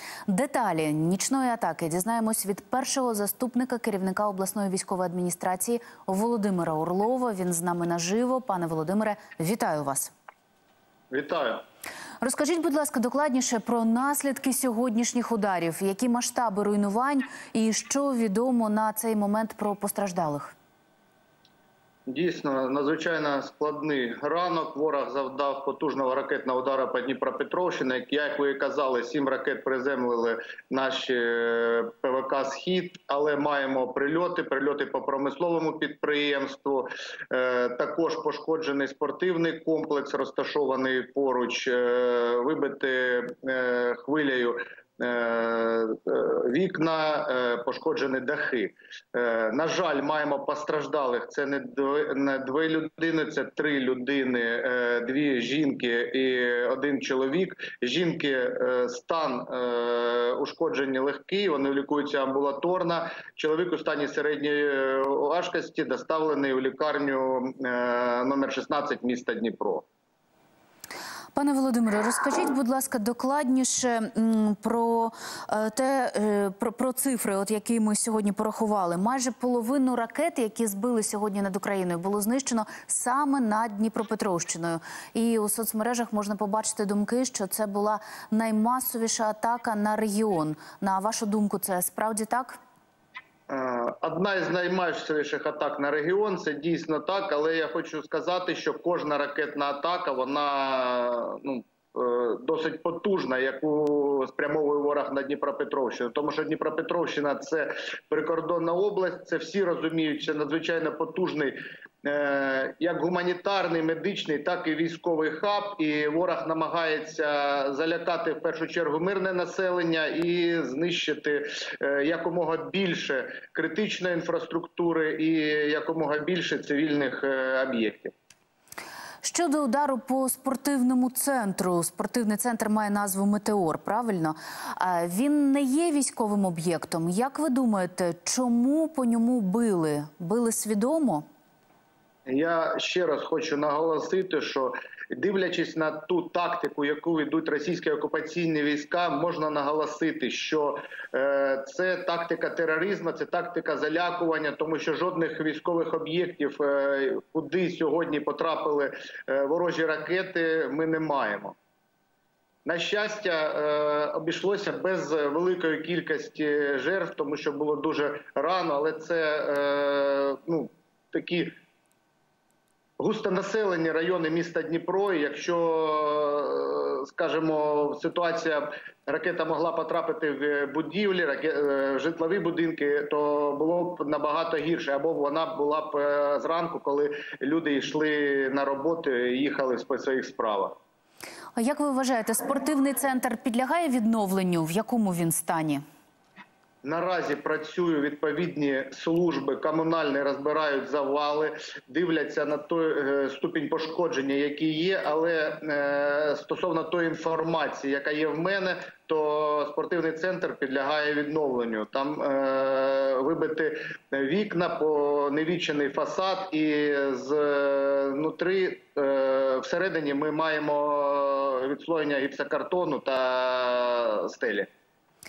Деталі нічної атаки дізнаємось від першого заступника керівника обласної військової адміністрації Володимира Орлова. Він з нами наживо. Пане Володимире, вітаю вас. Вітаю. Розкажіть, будь ласка, докладніше про наслідки сьогоднішніх ударів, які масштаби руйнувань і що відомо на цей момент про постраждалих. Дійсно, надзвичайно складний ранок. Ворог завдав потужного ракетного удару по Дніпропетровщині. Як ви казали, сім ракет приземлили наші е, ПВК Схід, але маємо прильоти, прильоти по промисловому підприємству. Е, Також пошкоджений спортивний комплекс, розташований поруч, е, вибити хвилею. Е, е, Вікна е, пошкоджені дахи. На жаль, маємо постраждалих. Це не дві, людини, це три людини, дві жінки і один чоловік. Жінки стан ушкоджені легкий. Вони лікуються амбулаторно. Чоловік у стані середньої важкості доставлений у лікарню номер 16 міста Дніпро. Пане Володимире, розкажіть, будь ласка, докладніше про е, те, е, про, про цифри, от які ми сьогодні порахували. Майже половину ракет, які збили сьогодні над Україною, було знищено саме над Дніпропетровщиною. І у соцмережах можна побачити думки, що це була наймасовіша атака на регіон. На вашу думку, це справді так? Е, Одна із наймасовіших атак на регіон це дійсно так, але я хочу сказати, що кожна ракетна атака вона ну. е, Досить потужна, яку спрямовує ворог на Дніпропетровщину, тому що Дніпропетровщина це прикордонна область. Це всі розуміють, це надзвичайно потужний як гуманітарний, медичний, так і військовий хаб. І ворог намагається залякати в першу чергу мирне населення і знищити е, якомога більше критичної інфраструктури і якомога більше цивільних е, об'єктів. Щодо удару по спортивному центру, спортивний центр має назву Метеор. Правильно він не є військовим об'єктом. Як ви думаєте, чому по ньому били? Били свідомо? Я ще раз хочу наголосити, що дивлячись на ту тактику, яку ведуть російські окупаційні війська, можна наголосити, що е, це тактика тероризму, це тактика залякування, тому що жодних військових об'єктів, е, куди сьогодні потрапили е, ворожі ракети, ми не маємо. На щастя, е, обійшлося без великої кількості жертв, тому що було дуже рано, але це е, ну, такі густонаселені райони міста Дніпро. Якщо, е, скажімо, ситуація ракета могла потрапити в будівлі, раке- е, в житлові будинки, то було б набагато гірше. Або вона була б е, зранку, коли люди йшли на роботу, і їхали по своїх справах. А Як ви вважаєте, спортивний центр підлягає відновленню? В якому він стані? Наразі працюють відповідні служби комунальні, розбирають завали, дивляться на той е, ступінь пошкодження, який є. Але е, стосовно тої інформації, яка є в мене, то спортивний центр підлягає відновленню. Там е, вибити вікна, поневічений фасад, і з е, всередині ми маємо відслоєння гіпсокартону та стелі.